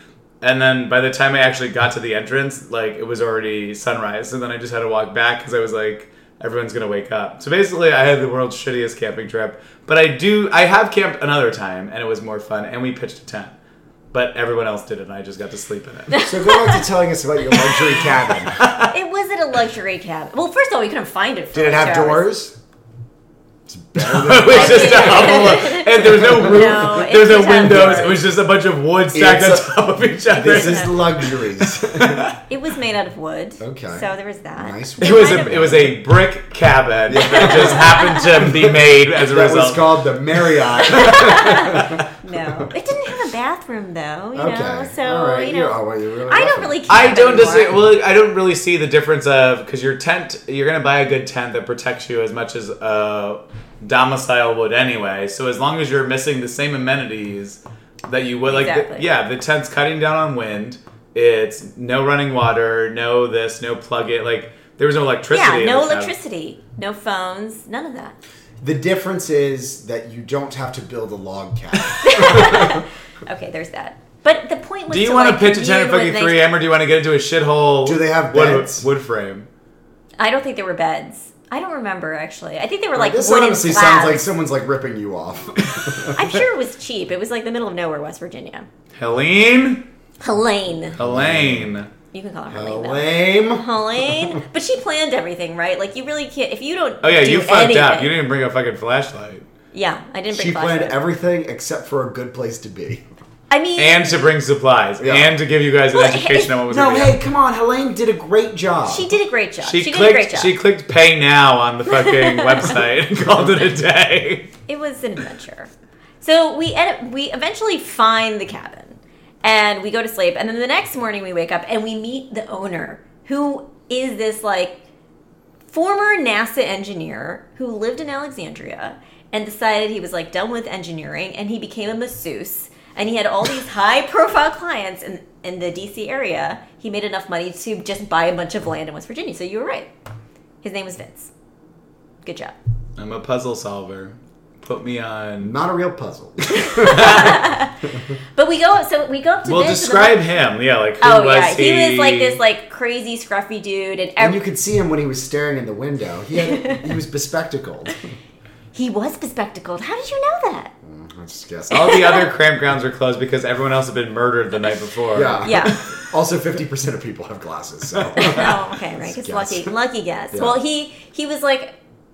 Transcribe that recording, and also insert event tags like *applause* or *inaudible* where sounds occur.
And then by the time I actually got to the entrance, like it was already sunrise. And then I just had to walk back because I was like, everyone's gonna wake up. So basically, I had the world's shittiest camping trip. But I do, I have camped another time, and it was more fun. And we pitched a tent, but everyone else did it, and I just got to sleep in *laughs* it. *laughs* *laughs* So go back to telling us about your *laughs* luxury cabin. It wasn't a luxury cabin. Well, first of all, we couldn't find it. For Did it like have two hours. doors? it was just a humble, and there was no roof, No, it there was no was outdoors. windows. It was just a bunch of wood stacked It's on top of each other. *laughs* This is *laughs* luxuries. It was made out of wood. Okay. So there was that. Nice it wood. was might a have- it was a brick cabin that just happened to be made as a *laughs* That result. was called the *laughs* Marriott. No, it didn't have a bathroom though. You know, okay. so All right. you You're- know, oh, well, you're really I don't lucky. really. Care I don't anymore. disagree. Well, I don't really see the difference of because your tent, you're gonna buy a good tent that protects you as much as a domicile would anyway. So as long as you're missing the same amenities that you would, like, the- Exactly. yeah, the tent's cutting down on wind. It's no running water, no this, no plug it. Like there was no electricity. yeah, in no the tent. electricity, no phones, none of that. The difference is that you don't have to build a log cabin. Okay, there's that. But the point was. Do you to, want to like, pitch a tent at fucking commune with 3 nice- a.m. or do you want to get into a shithole? Do they have wood, beds? wood frame? I don't think there were beds. I don't remember actually. I think they were *laughs* like this wooden honestly slabs. sounds like someone's like ripping you *laughs* off. I'm sure *laughs* it was cheap. It was like the middle of nowhere, West Virginia. Helene, Helene, Helene. you can call her Helene. though. *laughs* Lame. Helene, but she planned everything, right? Like you really can't if you don't. Oh yeah, do you fucked up. anything- You didn't bring a fucking flashlight. Yeah, I didn't bring. She planned flashlights. everything except for a good place to be. I mean, and to bring supplies Yeah. and to give you guys an Well, education hey, on what was No, going hey, come on, Helene did a great job. she did a great job. She, She, did clicked. a great job. She clicked pay now on the *laughs* fucking website and called it a day. It was an adventure. So we ed- we eventually find the cabin, and we go to sleep. And then the next morning we wake up and we meet the owner, who is this like former NASA engineer who lived in Alexandria and decided he was like done with engineering, and he became a masseuse. And he had all these high profile clients in, in the DC area. He made enough money to just buy a bunch of land in West Virginia. So you were right. His name was Vince. Good job. I'm a puzzle solver. Put me on. Not a real *laughs* puzzle. But we go up, so we go up to Well, Vince. and describe him. Yeah, like who Oh was yeah, he? he was like this like crazy scruffy dude, and, and every- you could see him when he was staring in the window. He had, he was bespectacled. he was bespectacled. How did you know that? I just guess. All the *laughs* other cramp grounds were closed because everyone else had been murdered the night before. Yeah. *laughs* Yeah. Also, fifty percent of people have glasses. So. oh, okay, right. It's Guess. lucky, lucky guess. Yeah. Well, he he was like